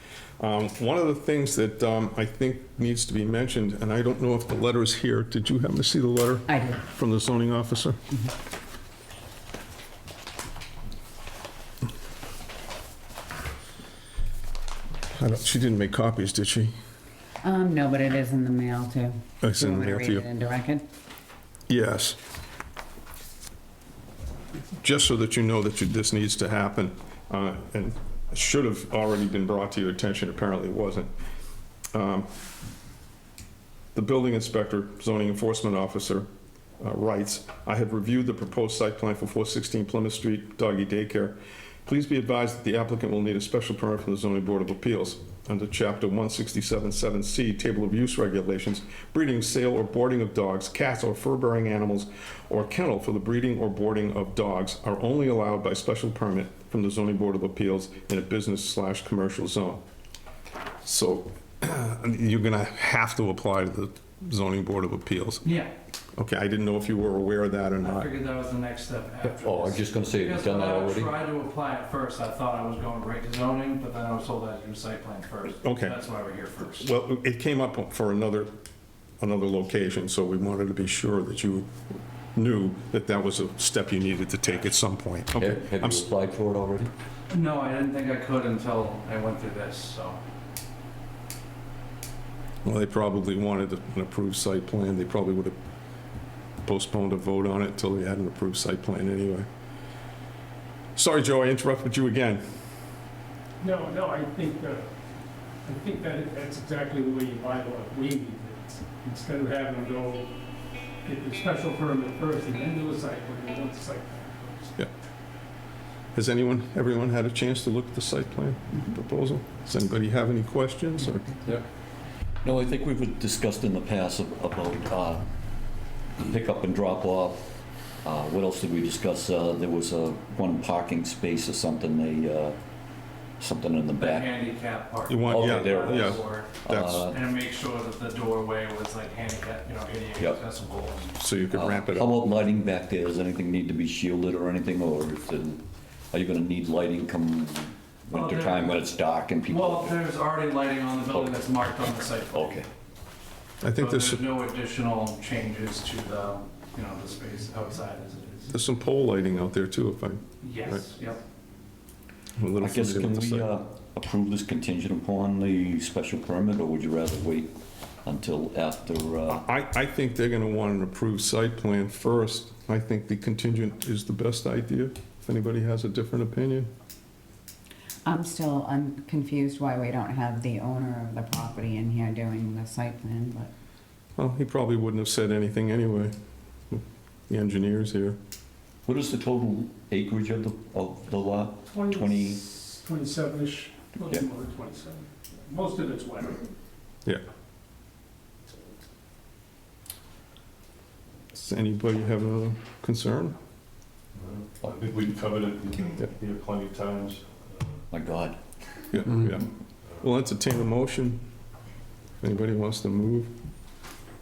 Um, One of the things that um, I think needs to be mentioned, and I don't know if the letter is here, did you happen to see the letter? I did. From the zoning officer? I don't, she didn't make copies, did she? Um, no, but it is in the mail too. Oh, It's in the mail to Do you. you want me to read it into record? Yes. Just so that you know that you- this needs to happen, uh, and should have already been brought to your attention, apparently it wasn't. Um, The building inspector, zoning enforcement officer, uh, writes, "I have reviewed the proposed site plan for 416 Plymouth Street Doggy Daycare. Please be advised that the applicant will need a special permit from the zoning board of appeals under Chapter 167-7C, Table of Use Regulations, breeding, sale, or boarding of dogs, cats, or fur-bearing animals, or kennel for the breeding or boarding of dogs are only allowed by special permit from the zoning board of appeals in a business slash commercial zone." So you're gonna have to apply to the zoning board of appeals. Yeah, Okay, I didn't know if you were aware of that or I not. figured that was the next step after Oh, I'm this. just gonna say, have Because you done when that I already? tried to apply it first, I thought I was going right to zoning, but then I was told I had to do site plan first. Okay. That's why we're here first. Well, it came up for another, another location, so we wanted to be sure that you knew that that was a step you needed to take at some point. Okay, Have have you I'm s- applied for it already? No, I didn't think I could until I went through this, so. Well, they probably wanted an approved site plan, they probably would have postponed a vote on it till they had an approved site plan anyway. Sorry, Joe, I interrupted you again. No, no, I think, uh, I think that, that's exactly the way you buy what we need. It's- Instead of having to go get the special permit first and then do a site plan, you want the site plan first. Has anyone, everyone had a chance to look at the site plan proposal? Does anybody have any questions or? No, I think we've discussed in the past ab- about uh, pickup and drop off. Uh, What else did we discuss? Uh, There was a one parking space or something, they, uh, something in the The back. handicap part. You want, Okay, yeah, Oh, there it yeah, Door, that's, Uh, And make sure that the doorway was like handicap, you know, ADA Yep. accessible. so you could uh, wrap it How up. about lighting back there? Does anything need to be shielded or anything, or if the- are you gonna need lighting come Well, winter there- time when it's dark and Well, people? there's already lighting on the building that's marked on the site. plan. Okay, I think So there's, there's no additional changes to the, you know, the space outside as it is. there's some pole lighting out there too, if I'm Yes, yep. a little I guess familiar can with the we site. uh, approve this contingent upon the special permit, or would you rather wait until after? uh, I, I think they're gonna want an approved site plan first. I think the contingent is the best idea, if anybody has a different opinion. I'm still, I'm confused why we don't have the owner of the property in here doing the site plan, but Well, he probably wouldn't have said anything anyway. The engineer's here. What is the total acreage of the, of the lot? 20. 27-ish, a Yeah. little more than 27. Most of it's wet. Yeah. Does anybody have another concern? I think we've covered it Yeah. here plenty of times. My God. Yeah, yeah. We'll entertain a motion. If anybody wants to move,